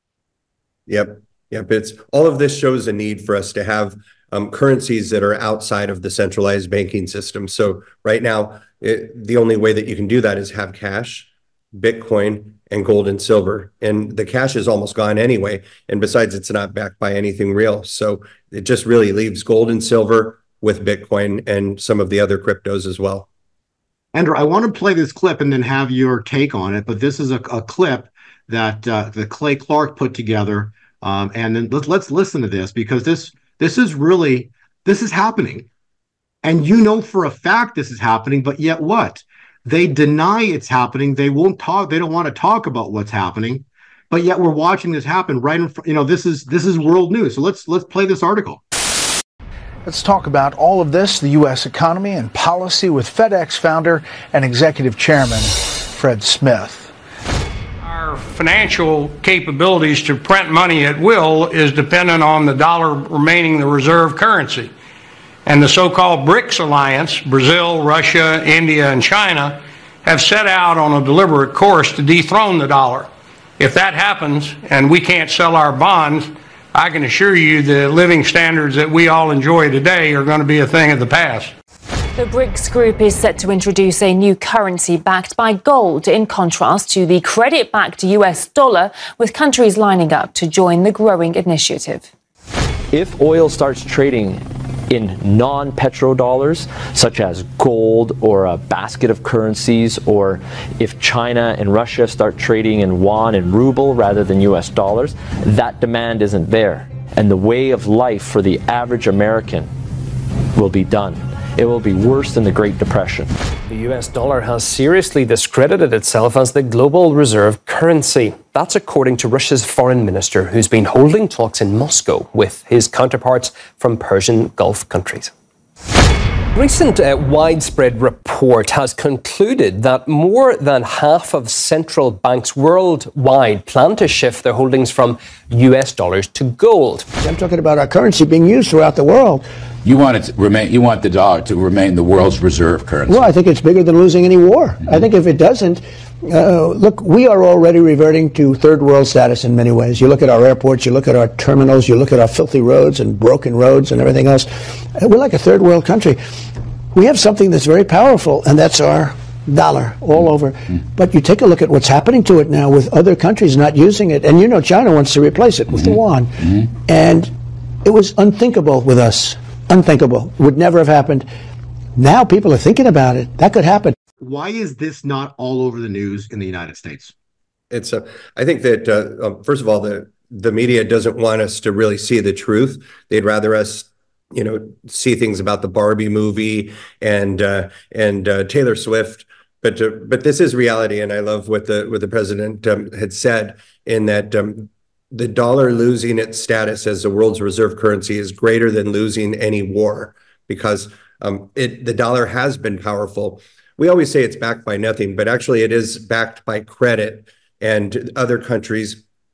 Yep. Yep. It's all of this shows a need for us to have um, currencies that are outside of the centralized banking system. So right now, it, the only way that you can do that is have cash, Bitcoin, and gold and silver. And the cash is almost gone anyway. And besides, it's not backed by anything real. So it just really leaves gold and silver with Bitcoin and some of the other cryptos as well. Andrew, I want to play this clip and then have your take on it. But this is a, a clip that uh, that Clay Clark put together. Um, and then let's, let's listen to this because this this is really this is happening. And you know for a fact this is happening, but yet what? They deny it's happening. They won't talk. They don't want to talk about what's happening. But yet we're watching this happen right in front. You know, this is this is world news. So let's let's play this article. Let's talk about all of this, the U.S. economy and policy with FedEx founder and executive chairman Fred Smith. Our financial capabilities to print money at will is dependent on the dollar remaining the reserve currency. And the so called BRICS alliance, Brazil, Russia, India, and China, have set out on a deliberate course to dethrone the dollar. If that happens and we can't sell our bonds, I can assure you the living standards that we all enjoy today are going to be a thing of the past. The BRICS group is set to introduce a new currency backed by gold, in contrast to the credit backed US dollar, with countries lining up to join the growing initiative. If oil starts trading in non petrodollars, such as gold or a basket of currencies, or if China and Russia start trading in yuan and ruble rather than US dollars, that demand isn't there. And the way of life for the average American will be done. It will be worse than the Great Depression. The US dollar has seriously discredited itself as the global reserve currency. That's according to Russia's foreign minister, who's been holding talks in Moscow with his counterparts from Persian Gulf countries. Recent uh, widespread report has concluded that more than half of central banks worldwide plan to shift their holdings from US dollars to gold. I'm talking about our currency being used throughout the world you want it to remain. You want the dollar to remain the world's reserve currency. Well, I think it's bigger than losing any war. Mm-hmm. I think if it doesn't, uh, look, we are already reverting to third world status in many ways. You look at our airports, you look at our terminals, you look at our filthy roads and broken roads and everything else. Uh, we're like a third world country. We have something that's very powerful, and that's our dollar all mm-hmm. over. Mm-hmm. But you take a look at what's happening to it now with other countries not using it, and you know China wants to replace it with mm-hmm. the yuan, mm-hmm. and it was unthinkable with us unthinkable. Would never have happened. Now people are thinking about it. That could happen. Why is this not all over the news in the United States? It's a. I think that uh, um, first of all, the the media doesn't want us to really see the truth. They'd rather us you know see things about the Barbie movie and uh, and uh, Taylor Swift but uh, but this is reality and I love what the what the president um, had said in that um, the dollar losing its status as the world's reserve currency is greater than losing any war because um, it the dollar has been powerful. We always say it's backed by nothing, but actually it is backed by credit, and other countries